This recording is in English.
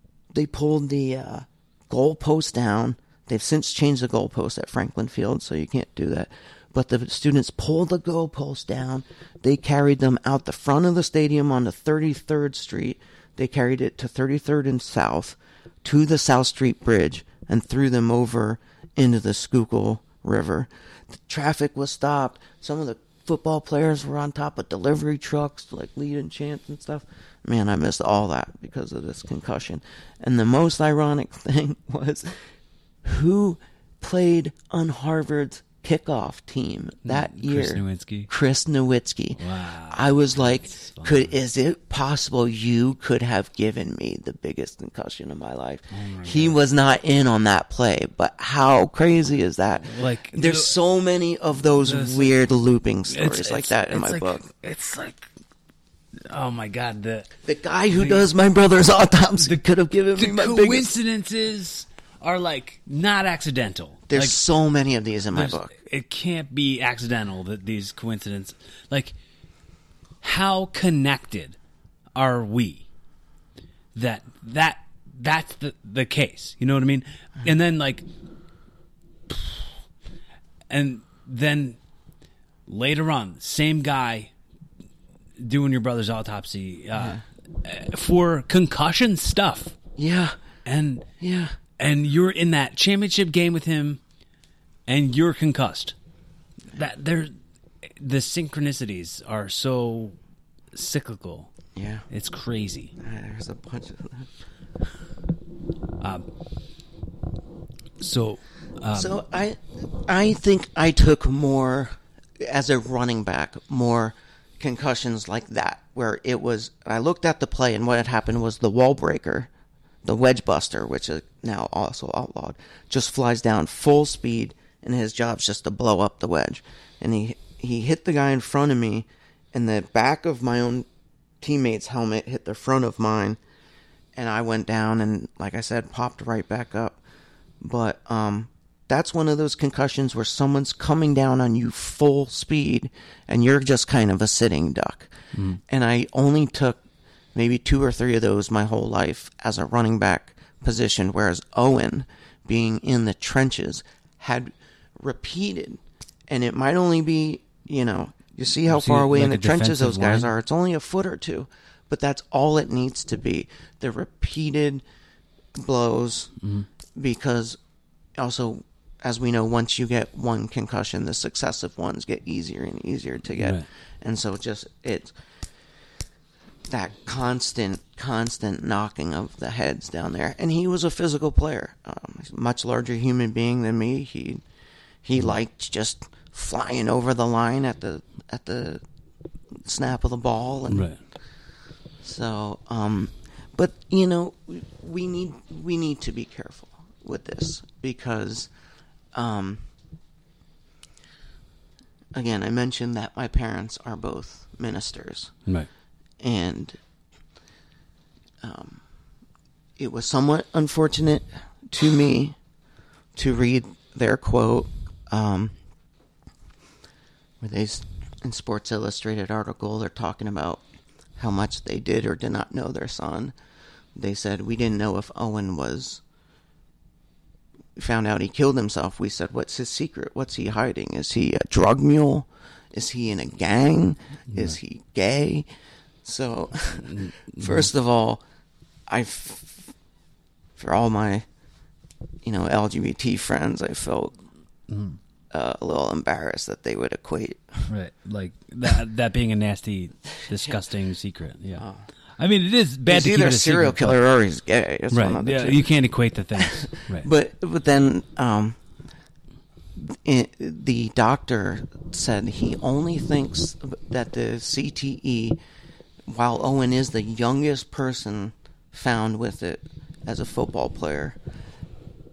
they pulled the uh, goalpost down. They've since changed the goalpost at Franklin Field, so you can't do that. But the students pulled the goalpost down. They carried them out the front of the stadium on the 33rd Street. They carried it to 33rd and South to the South Street Bridge and threw them over into the Schuylkill River. The traffic was stopped. Some of the football players were on top of delivery trucks, like lead and chants and stuff. Man, I missed all that because of this concussion. And the most ironic thing was who played on Harvard's kickoff team that mm, year? Chris Nowinski. Chris Nowinski. Wow. I was like, could is it possible you could have given me the biggest concussion of my life? Oh he was not in on that play, but how crazy is that? Like, there's the- so many of those Those- weird looping It's- stories like it's- that in my like- book. It's like, oh my god, the The guy who does my brother's autopsy could have given me the my biggest. coincidences are like not accidental. There's like, so many of these in my book. It can't be accidental that these coincidences, like, how connected are we? That that that's the the case. You know what I mean? And then like, and then later on, same guy doing your brother's autopsy uh, uh, for concussion stuff, Yeah, and yeah. and you're in that championship game with him, and you're concussed. That there, the synchronicities are so cyclical. Yeah, It's crazy. there's a bunch of that. Um, So, um, So I, I think I took more as a running back, more concussions like that, where it was. I looked at the play, and what had happened was the wall breaker, the wedge buster, which is now also outlawed, just flies down full speed, and his job's just to blow up the wedge. And he he hit the guy in front of me, and the back of my own teammate's helmet hit the front of mine, and I went down, and like I said, popped right back up but um that's one of those concussions where someone's coming down on you full speed and you're just kind of a sitting duck. Mm. And I only took maybe two or three of those my whole life as a running back position, whereas Owen, being in the trenches, had repeated. And it might only be, you know, you see how See, far away in the trenches those guys line? are. It's only a foot or two, but that's all it needs to be. The repeated blows mm-hmm. because also as we know once you get one concussion the successive ones get easier and easier to get Right. and so just it's that constant constant knocking of the heads down there and he was a physical player um, a much larger human being than me he he liked just flying over the line at the at the snap of the ball and right. so, um, but you know, we need we need to be careful with this because, um, again, I mentioned that my parents are both ministers, Right. and um, it was somewhat unfortunate to me to read their quote, um, where they in Sports Illustrated article they're talking about how much they did or did not know their son. They said we didn't know if Owen was found out he killed himself. We said, "What's his secret? What's he hiding? Is he a drug mule? Is he in a gang? Is he gay?" So, mm-hmm. first of all, I, f- for all my, you know, LGBT friends, I felt mm. uh, a little embarrassed that they would equate. Right. Like that that being a nasty, disgusting secret. Yeah. Uh, I mean, it is bad He's either it a serial secret, killer or he's gay. It's Right. of the Yeah, you can't equate the things. Right. But but then um, i the doctor said he only thinks that the CTE, while Owen is the youngest person found with it as a football player,